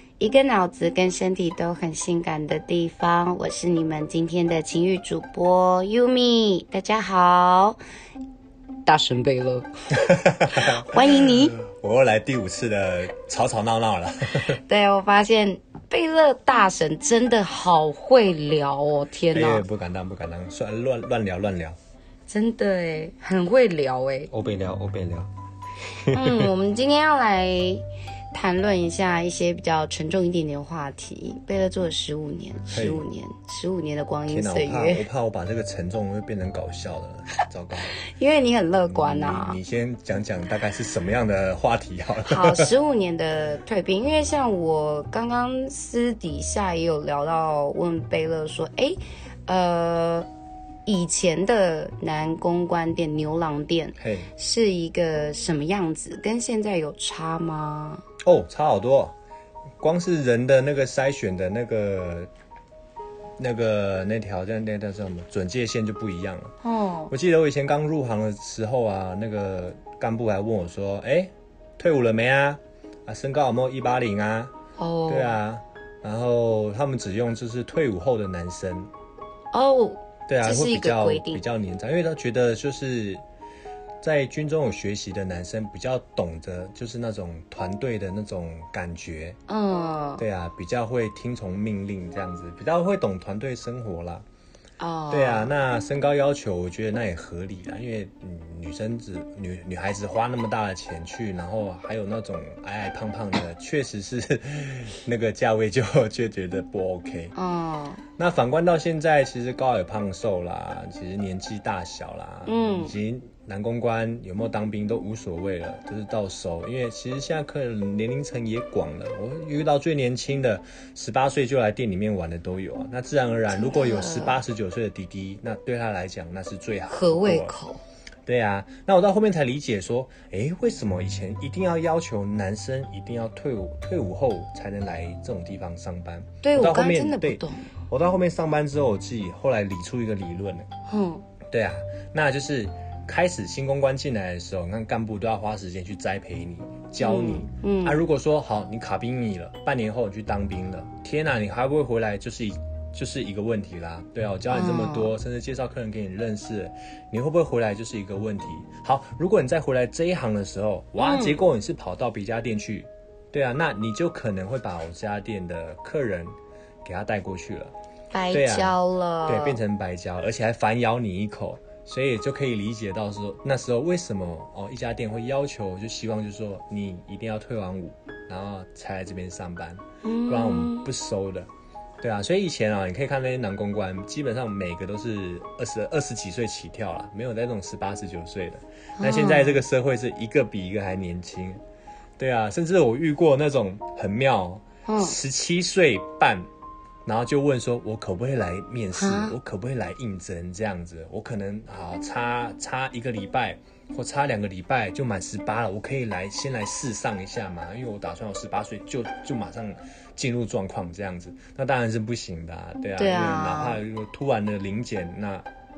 一个脑子跟身体都很性感的地方。我是你们今天的情欲主播 Yumi，大家好，大神贝勒，欢迎你。我又来第五次的吵吵闹闹了。对我发现贝勒大神真的好会聊哦，天哪！哎，不敢当，不敢当，乱乱乱聊乱聊。真的哎，很会聊哎。欧贝聊，欧贝聊。嗯，我们今天要来谈论一下一些比较沉重一点点的话题。贝勒做了十五年，十五年，十五年的光阴岁月。我怕我把这个沉重会变成搞笑的，糟糕。因为你很乐观啊。你先讲讲大概是什么样的话题好了。好，十五年的蜕变，因为像我刚刚私底下也有聊到，问贝勒说，哎，呃。以前的男公关店、牛郎店是一个什么样子？跟现在有差吗？哦，差好多。光是人的那个筛选的那个、那个那条那那叫什么准界线就不一样了。哦，我记得我以前刚入行的时候啊，那个干部还问我说：“哎，退伍了没啊？啊，身高有没有一八零啊？”哦，对啊。然后他们只用就是退伍后的男生。哦。对啊，会比较比较年长，因为他觉得就是在军中有学习的男生比较懂得，就是那种团队的那种感觉。嗯，对啊，比较会听从命令这样子，比较会懂团队生活啦。哦，对啊，那身高要求，我觉得那也合理啦，因为女生子女女孩子花那么大的钱去，然后还有那种矮矮胖胖的，确实是 那个价位就 就觉得不 OK。哦，那反观到现在，其实高矮胖瘦啦，其实年纪大小啦，嗯，以及。男公关有没有当兵都无所谓了，就是到手。因为其实现在客人年龄层也广了，我遇到最年轻的十八岁就来店里面玩的都有啊。那自然而然，如果有十八十九岁的弟弟，那对他来讲那是最好合胃口。对啊，那我到后面才理解说，哎，为什么以前一定要要求男生一定要退伍退伍后才能来这种地方上班？对，我刚真的不懂。我到后面上班之后，我自己后来理出一个理论了。嗯，对啊，那就是。开始新公关进来的时候，你看干部都要花时间去栽培你、教你。嗯，啊，如果说好，你卡兵役了，半年后你去当兵了，天哪，你还不会回来，就是一就是一个问题啦。对啊，我教你这么多，甚至介绍客人给你认识，你会不会回来就是一个问题。好，如果你再回来这一行的时候，哇，结果你是跑到别家店去，对啊，那你就可能会把我这家店的客人给他带过去了，白交了，对，变成白交，而且还反咬你一口。所以就可以理解到说，那时候为什么哦一家店会要求，就希望就是说你一定要退完伍，然后才来这边上班，不然我们不收的。对啊，所以以前啊，你可以看那些男公关，基本上每个都是二十二十几岁起跳啦，没有那种十八十九岁的。那现在这个社会是一个比一个还年轻。对啊，甚至我遇过那种很妙，十七岁半。然后就问说：“我可不可以来面试？我可不可以来应征？这样子，我可能啊差差一个礼拜或差两个礼拜就满十八了，我可以来先来试上一下嘛？因为我打算我十八岁就就马上进入状况这样子，那当然是不行的，对啊，对啊，哪怕如果突然的零检，那